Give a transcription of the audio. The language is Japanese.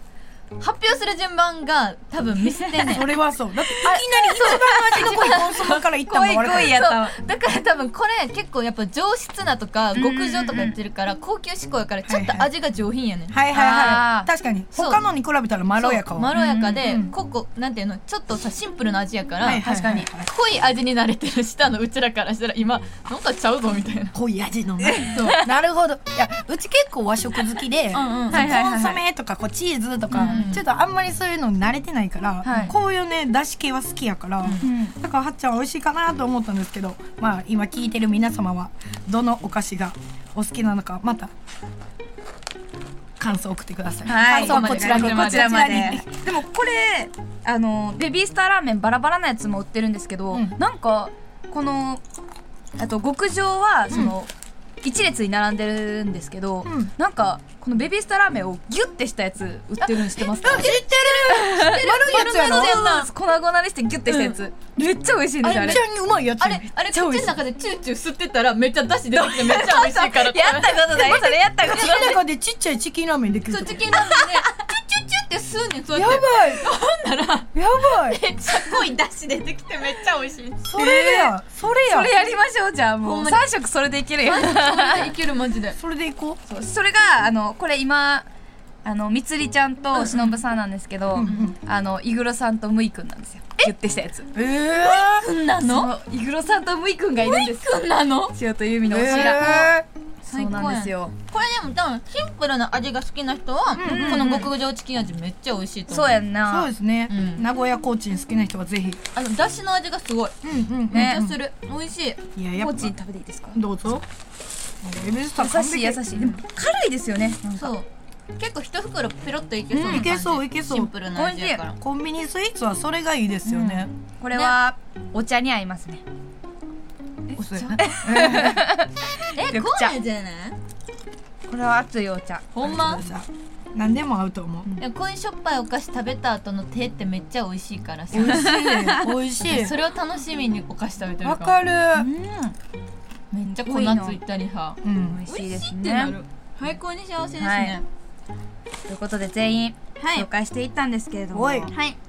発表する順番が多分ミスってんねんそれはそうだっていきなり一番味が濃いコンソメからいった濃のいもあれ濃かいらやったそうだから多分これ結構やっぱ上質なとかんうんうん極上とか言ってるから高級志向やからちょっはいとはい味が上品やねん、はいはいはあいー確かにそう他のに比べたらまろやかそうまはろやかうんで、うんここなんていうのちょっとさシンプルな味やから、はいはいはいはい確かに濃い味に慣れてる下のうちらからしたら今なんかちゃうぞみたいな濃い味のねなるほどいやうち結構和食好きでうんうんそうはいはいはいはいコンソメとかこうチーズとか、うんちょっとあんまりそういうのに慣れてないから、はいこういうねだし系は好きやから、うんだからはっちゃん美味しいかなと思ったんですけどまあ今聞いてる皆様はどのお菓子がお好きなのかまた感想を送ってください、はい感想はこちらにここまでこちらまにででもこれあのベビースターラーメンバラバラなやつも売ってるんですけど、うんなんかこのあと極上はその、一列に並んでるんですけど、うんなんかこのベビースターラーメンをギュッてしたやつ売ってるの知ってますか知ってる丸いやつやそうろそうそう粉々にしてギュッてしたやつ、めっちゃ美味しいんあですよあれめれっちゃにうまいやつあやれあれ口超の美味しい中でチューチュー吸ってたらめっちゃだし 出てきてめっちゃ美味しいからやったことないそれやったこと口 ないの中でちっちゃいチキンラーメンできるそうとチかキンラーメンでチュチュチュって吸うねんそうややっばいてやばいめっちゃ濃いだし出てきてめっちゃ美味 しいそれやそれそやれやりましょうじゃあほもんうまに3食それでいけるやんいけるマジでそれでいこうそうそれがあのこれ今あのみつりちゃんとしのぶさんなんですけど、うんうんあのイグロさんとむいくんなんですよ言ってしたやつええなのそイグロさんとむいくんがいるんですくんなの千代とゆみの推しが、えそうなんですよこれでも多分シンプルな味が好きな人は、んうんこの極上チキン味めっちゃ美味しいと思うそうやんー、そうなですね、うん名古屋コーチン好きな人はぜひあのだしの味がすごいうんうんめねっちゃする、美味しいいややポっーチンぱ食べていいですかどうぞエベスタ優しい優しいでも軽いですよねなんかそう結構一袋ペロッといけそうなうん感じ、いけそういけそうシンプルな味やからコンビニスイーツはそれがいいですよね、これはお茶に合いますねお酢え緑こ茶うじゃないこれは熱いお茶ほんま何でも合うと思う、でもこういうしょっぱいお菓子食べた後の手ってめっちゃ美味しいからさ美味しい美味しそれを楽しみにお菓子食べているわからかるうめっちゃ粉ついたりさうん美味しいです美味しいってなねる最高に幸せですはいねということで全員はい紹介していったんですけれども、おいはい